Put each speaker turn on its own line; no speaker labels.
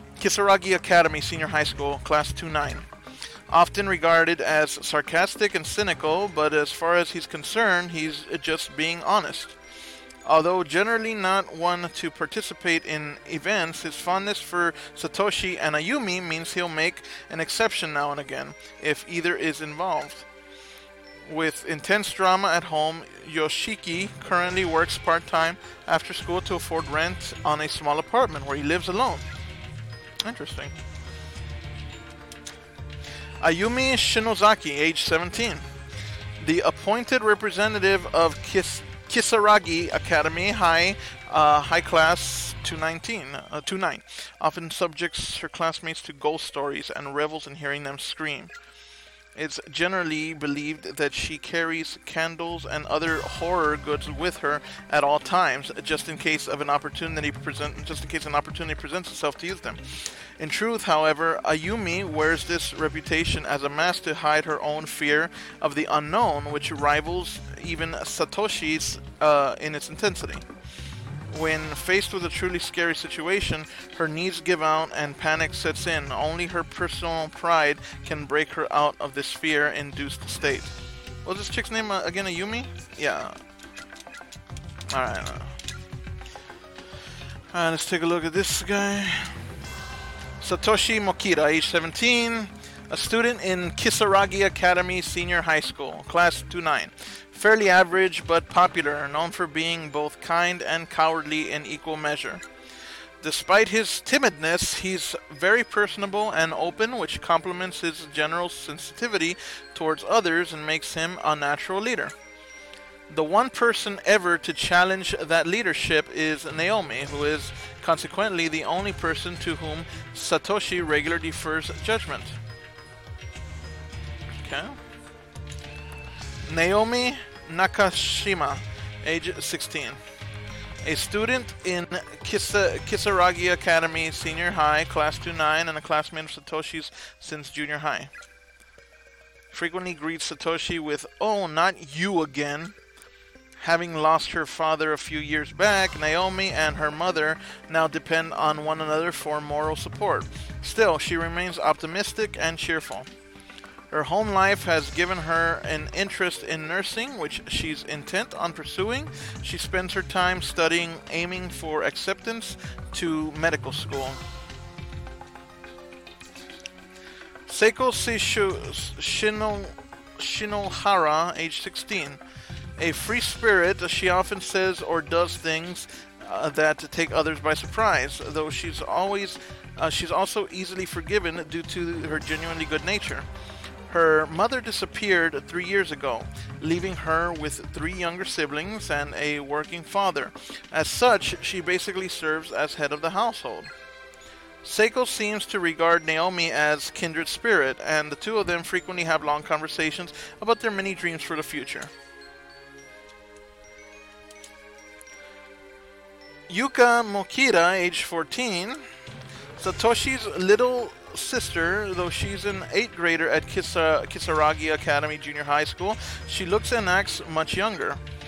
Kisaragi Academy Senior High School, Class 2-9. Often regarded as sarcastic and cynical, but as far as he's concerned, he's just being honest. Although generally not one to participate in events, his fondness for Satoshi and Ayumi means he'll make an exception now and again, if either is involved. With intense drama at home, Yoshiki currently works part time after school to afford rent on a small apartment where he lives alone. Interesting. Ayumi Shinozaki, age 17. The appointed representative of Kis- Kisaragi Academy High, uh, high class 219, uh, 29, often subjects her classmates to ghost stories and revels in hearing them scream. It's generally believed that she carries candles and other horror goods with her at all times, just in case of an opportunity present, just in case an opportunity presents itself to use them. In truth, however, Ayumi wears this reputation as a mask to hide her own fear of the unknown, which rivals even Satoshi's uh, in its intensity. When faced with a truly scary situation, her knees give out and panic sets in. Only her personal pride can break her out of this fear induced state. What's this chick's name uh, again? Ayumi? Yeah. Alright. Uh. Alright, let's take a look at this guy. Satoshi Mokita, age 17, a student in Kisaragi Academy Senior High School, class 29 fairly average but popular, known for being both kind and cowardly in equal measure. Despite his timidness, he's very personable and open, which complements his general sensitivity towards others and makes him a natural leader. The one person ever to challenge that leadership is Naomi, who is consequently the only person to whom Satoshi regularly defers judgment. Okay. Naomi Nakashima, age 16. A student in Kisa, Kisaragi Academy Senior High, Class 2-9, and a classmate of Satoshi's since junior high. Frequently greets Satoshi with, Oh, not you again. Having lost her father a few years back, Naomi and her mother now depend on one another for moral support. Still, she remains optimistic and cheerful. Her home life has given her an interest in nursing, which she's intent on pursuing. She spends her time studying, aiming for acceptance to medical school. Seiko Sishu Shino, Shinohara, age 16. A free spirit, she often says or does things uh, that take others by surprise, though she's always uh, she's also easily forgiven due to her genuinely good nature. Her mother disappeared three years ago, leaving her with three younger siblings and a working father. As such, she basically serves as head of the household. Seiko seems to regard Naomi as kindred spirit, and the two of them frequently have long conversations about their many dreams for the future. Yuka Mokita, age 14, Satoshi's little sister, though she's an 8th grader at Kisa- Kisaragi Academy Junior High School, she looks and acts much younger.